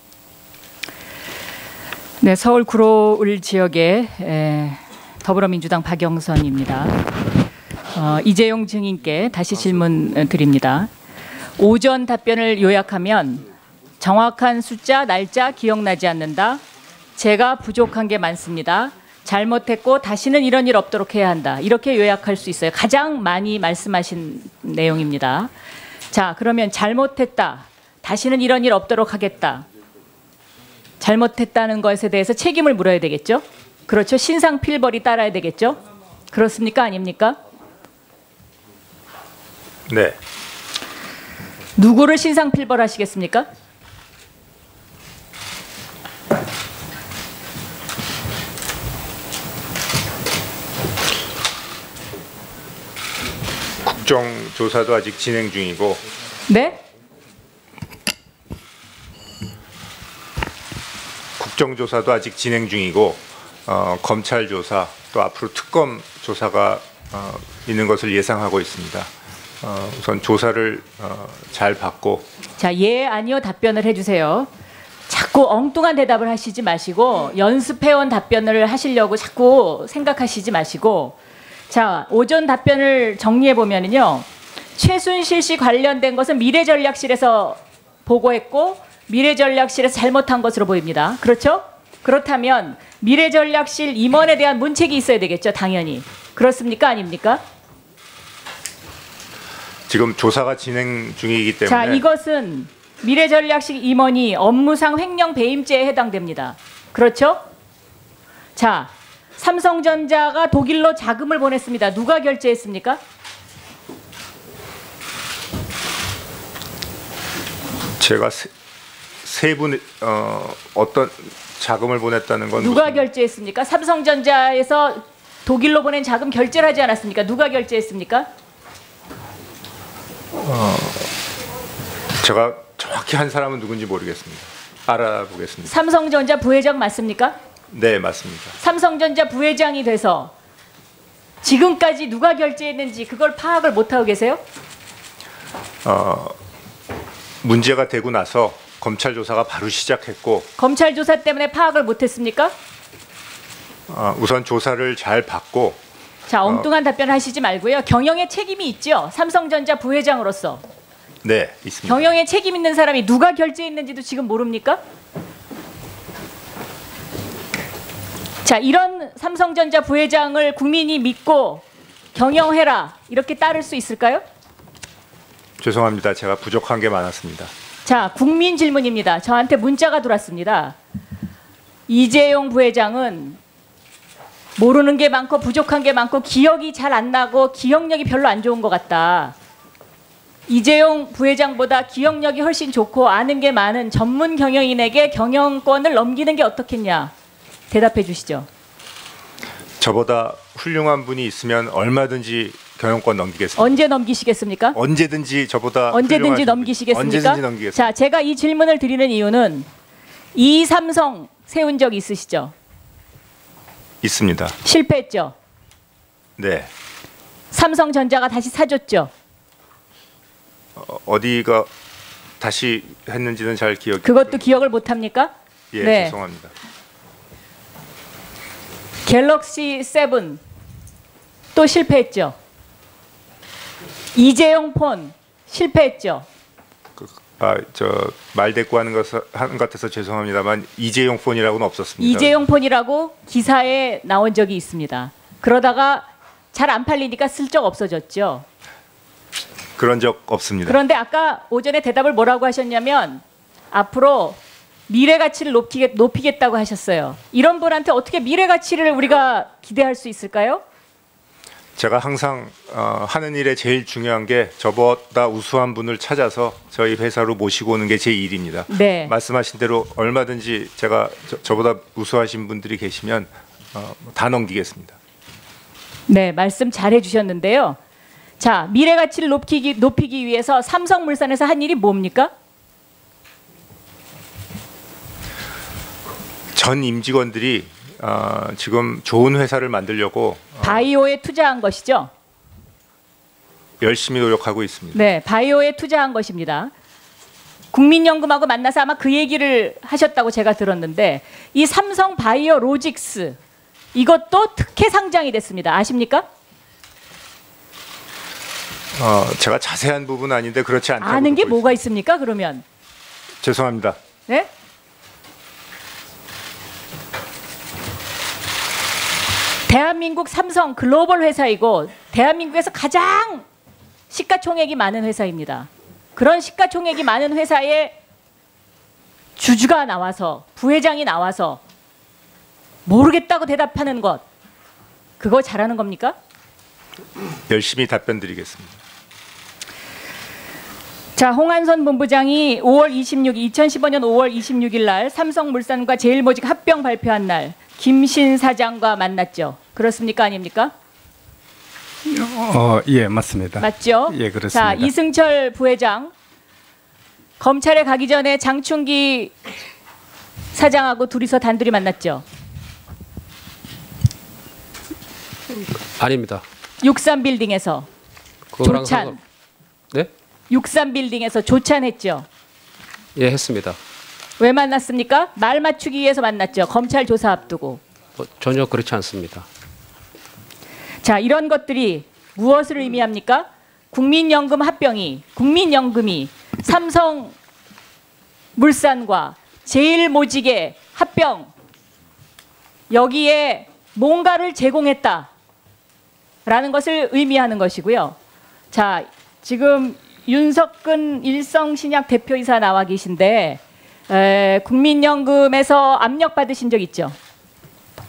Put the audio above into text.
네, 서울 구로을 지역의 에, 더불어민주당 박영선입니다. 어, 이재용 증인께 다시 질문 어, 드립니다. 오전 답변을 요약하면 정확한 숫자, 날짜 기억나지 않는다. 제가 부족한 게 많습니다. 잘못했고 다시는 이런 일 없도록 해야 한다. 이렇게 요약할 수 있어요. 가장 많이 말씀하신 내용입니다. 자, 그러면 잘못했다. 다시는 이런 일 없도록 하겠다. 잘못했다는 것에 대해서 책임을 물어야 되겠죠? 그렇죠. 신상 필벌이 따라야 되겠죠? 그렇습니까? 아닙니까? 네. 누구를 신상 필벌하시겠습니까? 국정 조사도 아직 진행 중이고 네? 국정 조사도 아직 진행 중이고 어, 검찰 조사 또 앞으로 특검 조사가 어, 있는 것을 예상하고 있습니다. 어, 우선 조사를 어, 잘 받고 자, 예, 아니요 답변을 해주세요. 자꾸 엉뚱한 대답을 하시지 마시고 연습해온 답변을 하시려고 자꾸 생각하시지 마시고 자, 오전 답변을 정리해 보면은요. 최순실 씨 관련된 것은 미래전략실에서 보고했고 미래전략실에서 잘못한 것으로 보입니다. 그렇죠? 그렇다면 미래전략실 임원에 대한 문책이 있어야 되겠죠, 당연히. 그렇습니까, 아닙니까? 지금 조사가 진행 중이기 때문에 자, 이것은 미래전략실 임원이 업무상 횡령 배임죄에 해당됩니다. 그렇죠? 자, 삼성전자가 독일로 자금을 보냈습니다. 누가 결제했습니까? 제가 세, 세 분 어, 어떤 자금을 보냈다는 건 누가 무슨- 결제했습니까? 삼성전자에서 독일로 보낸 자금 결제를 하지 않았습니까? 누가 결제했습니까? 제가 정확히 한 사람은 누군지 모르겠습니다. 알아보겠습니다. 삼성전자 부회장 맞습니까? 네, 맞습니다. 삼성전자 부회장이 돼서 지금까지 누가 결제했는지 그걸 파악을 못하고 계세요? 어, 문제가 되고 나서 검찰 조사가 바로 시작했고 검찰 조사 때문에 파악을 못했습니까? 어, 우선 조사를 잘 받고 자, 엉뚱한 답변 하시지 말고요. 경영에 책임이 있죠. 삼성전자 부회장으로서. 네 있습니다. 경영에 책임 있는 사람이 누가 결제했는지도 지금 모릅니까? 자, 이런 삼성전자 부회장을 국민이 믿고 경영해라. 이렇게 따를 수 있을까요? 죄송합니다. 제가 부족한 게 많았습니다. 자, 국민 질문입니다. 저한테 문자가 들어왔습니다. 이재용 부회장은 모르는 게 많고 부족한 게 많고 기억이 잘 안 나고 기억력이 별로 안 좋은 것 같다. 이재용 부회장보다 기억력이 훨씬 좋고 아는 게 많은 전문 경영인에게 경영권을 넘기는 게 어떻겠냐. 대답해 주시죠. 저보다 훌륭한 분이 있으면 얼마든지 경영권 넘기겠습니다. 언제 넘기시겠습니까? 언제든지 저보다 언제든지 넘기시겠습니까? 언제든지 넘기겠습니다. 자, 제가 이 질문을 드리는 이유는 이 삼성 세운 적 있으시죠? 있습니다. 실패했죠. 네. 삼성전자가 다시 사줬죠. 어, 어디가 다시 했는지는 잘 기억이 그것도 기억을 못 합니까? 예, 네. 죄송합니다. 갤럭시 7 또 실패했죠. 이재용 폰 실패했죠. 아, 저 말 대꾸하는 것 하는 것 같아서 죄송합니다만 이재용 폰이라고는 없었습니다. 이재용 폰이라고 기사에 나온 적이 있습니다. 그러다가 잘 안 팔리니까 슬쩍 없어졌죠. 그런 적 없습니다. 그런데 아까 오전에 대답을 뭐라고 하셨냐면 앞으로 미래 가치를 높이겠, 높이겠다고 하셨어요. 이런 분한테 어떻게 미래 가치를 우리가 기대할 수 있을까요? 제가 항상 어, 하는 일에 제일 중요한 게 저보다 우수한 분을 찾아서 저희 회사로 모시고 오는 게 제 일입니다. 네. 말씀하신 대로 얼마든지 제가 저, 보다 우수하신 분들이 계시면 어, 다 넘기겠습니다. 네, 말씀 잘 해주셨는데요. 자, 미래 가치를 높이기, 높이기 위해서 삼성물산에서 한 일이 뭡니까? 전 임직원들이 어, 지금 좋은 회사를 만들려고 바이오에 투자한 것이죠. 열심히 노력하고 있습니다. 네, 바이오에 투자한 것입니다. 국민연금하고 만나서 아마 그 얘기를 하셨다고 제가 들었는데 이 삼성 바이오 로직스 이것도 특혜 상장이 됐습니다. 아십니까? 어, 제가 자세한 부분 아닌데 그렇지 않다고 아는 게 뭐가 있습니까? 그러면 있- 죄송합니다. 네? 대한민국 삼성 글로벌 회사이고 대한민국에서 가장 시가총액이 많은 회사입니다. 그런 시가총액이 많은 회사에 주주가 나와서 부회장이 나와서 모르겠다고 대답하는 것 그거 잘하는 겁니까? 열심히 답변 드리겠습니다. 자, 홍한선 본부장이 5월 26일 2015년 5월 26일 날 삼성물산과 제일모직 합병 발표한 날 김신 사장과 만났죠. 그렇습니까? 아닙니까? 어, 예, 맞습니다. 맞죠? 예, 그렇습니다. 자, 이승철 부회장 검찰에 가기 전에 장충기 사장하고 둘이서 단둘이 만났죠. 아닙니다. 63 빌딩에서 조찬. 상관- 네? 63 빌딩에서 조찬했죠. 예, 했습니다. 왜 만났습니까? 말 맞추기 위해서 만났죠. 검찰 조사 앞두고. 어, 전혀 그렇지 않습니다. 자, 이런 것들이 무엇을 의미합니까? 국민연금 합병이 국민연금이 삼성 물산과 제일모직의 합병 여기에 뭔가를 제공했다라는 것을 의미하는 것이고요. 자, 지금 윤석근 일성신약 대표이사 나와 계신데 에, 국민연금에서 압력 받으신 적 있죠?